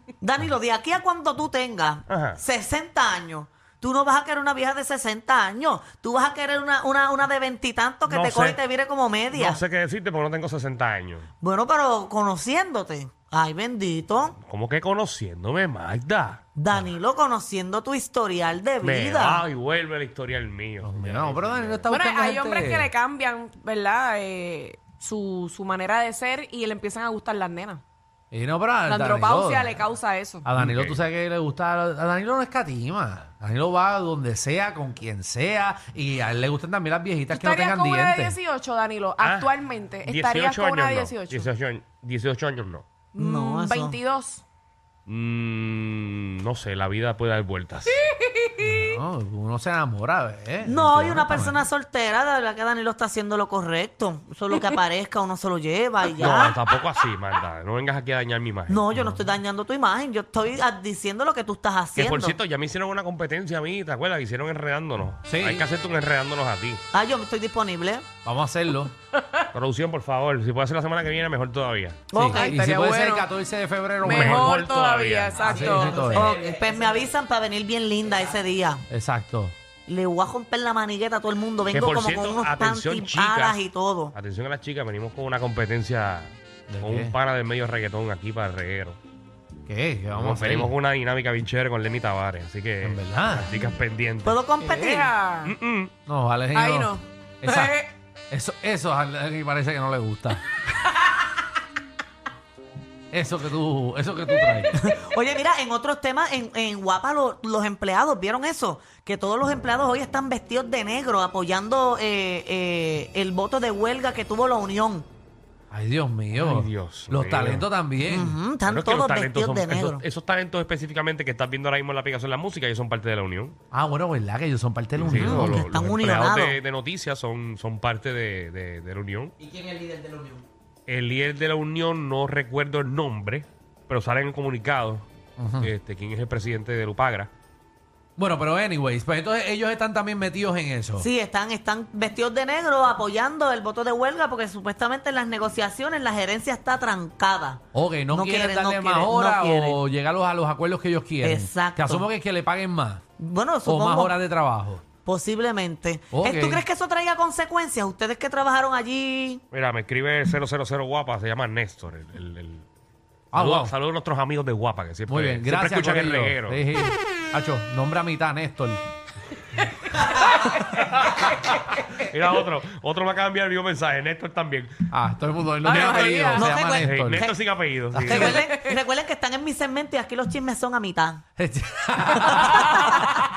Danilo, de aquí a cuando tú tengas Ajá. 60 años, tú no vas a querer una vieja de 60 años. Tú vas a querer una, una, una de veintitantos que No te coge sé. y te vire como ay. media. No sé qué decirte porque no tengo 60 años. Bueno, pero conociéndote. Ay, bendito. ¿Cómo que conociéndome, Magda? Danilo, conociendo tu historial de Me vida. va y vuelve la historia al mío. No, pero Dani no está Bueno, buscando hay gente- hombres que le cambian, ¿verdad? Eh, su, su manera de ser y le empiezan a gustar las nenas. Y no, pero a La andropausia Danilo- le causa eso. A Danilo, Ok. tú sabes que le gusta. A Danilo no escatima. Danilo va donde sea, con quien sea. Y a él le gustan también las ¿Tú viejitas que no estarías tengan con una de dientes. 18, Danilo? Ah, Actualmente, ¿estarías 18 con una de años no. 18? 18, años- 18 años no. No, Mm, eso- 22. Mm, no sé, la vida puede dar vueltas. No, uno se enamora, No, y ¿eh? Entiendo una también. persona soltera, de verdad que Danilo está haciendo lo correcto. Solo que aparezca, uno se lo lleva y No, ya. tampoco así, Magda. No vengas aquí a dañar mi imagen. No, yo no estoy dañando tu imagen, yo estoy ah, diciendo lo que tú estás Que haciendo. por cierto, ya me hicieron una competencia a mí, ¿te acuerdas? Que hicieron enredándonos. Sí. Hay que hacerte un enredándonos a ti. Ah, yo estoy disponible. Vamos a hacerlo. Producción, por favor. Si puede ser la semana que viene, mejor todavía. Sí. Ok, y si estaría puede ser el bueno. 14 de febrero, Mejor, mejor. mejor todavía. todavía, Así, así exacto. todo es. eh, Ok, pues me avisan para venir bien linda ese día. Exacto. Le voy a romper la manigueta a todo el mundo. que Vengo por como cierto, con unos atención panty chicas. alas y todo. Atención a las chicas, venimos con una competencia ¿De con qué? un pana del medio reggaetón aquí para el reguero. ¿Qué? ¿Qué vamos a hacer? venimos con una dinámica bien chévere con Lenny Tavares. Así que En verdad. las chicas pendientes. ¿Puedo competir? Deja. No, vale, Ahí no. Esa- eso, eso a Dani parece que no le gusta. eso que tú, eso que tú traes. Oye, mira, en otros temas, en, en Guapa lo- los empleados, ¿vieron eso? Que todos los empleados hoy están vestidos de negro apoyando eh, eh, el voto de huelga que tuvo la Unión. Ay, Dios mío. Ay, Dios Los mío. talentos también. Ujú, Pero es están que los todos talentos vestidos son- de esos- negro. Esos, talentos específicamente que estás viendo ahora mismo en la aplicación de la música, ellos son parte de la unión. Ah, bueno, ¿verdad? Que ellos son parte de la Sí, unión. los- que los están empleados de, unionados. de noticias son, son parte de, de- de la unión. ¿Y quién es el líder de la unión? El líder de la unión, no recuerdo el nombre, pero sale en el comunicado este, quién es el presidente de Lupagra. Bueno, pero anyways, pues entonces ellos están también metidos en eso. Sí, están, están vestidos de negro apoyando el voto de huelga porque supuestamente en las negociaciones la gerencia está trancada. Ok, no, No quieren quieren, darle no más quieren, no horas o quieren. llegar a los- a los acuerdos que ellos quieren. Exacto. Que asumo que es que le paguen más. Bueno, O más supongo horas de trabajo. posiblemente. Ok. ¿Eh, ¿Tú crees que eso traiga consecuencias? Ustedes que trabajaron allí, Mira, me escribe 000 Guapa, se llama Néstor. El, el- el- Ah, saludos, wow. saludos a nuestros amigos de Guapa que siempre, Muy bien, Pues, siempre gracias. escuchan el Corillo. reguero. Sí, sí. Hacho, nombra a mitad, Néstor. Mira otro, otro me acaba de enviar el mismo mensaje, Néstor también. Ah, todo el mundo. él no Ay, tiene María. apellido, No se se llama cuenta. Eh, Néstor. Néstor sin apellido. sí. Recuerden, recuerden que están en mi segmento y aquí los chismes son a mitad.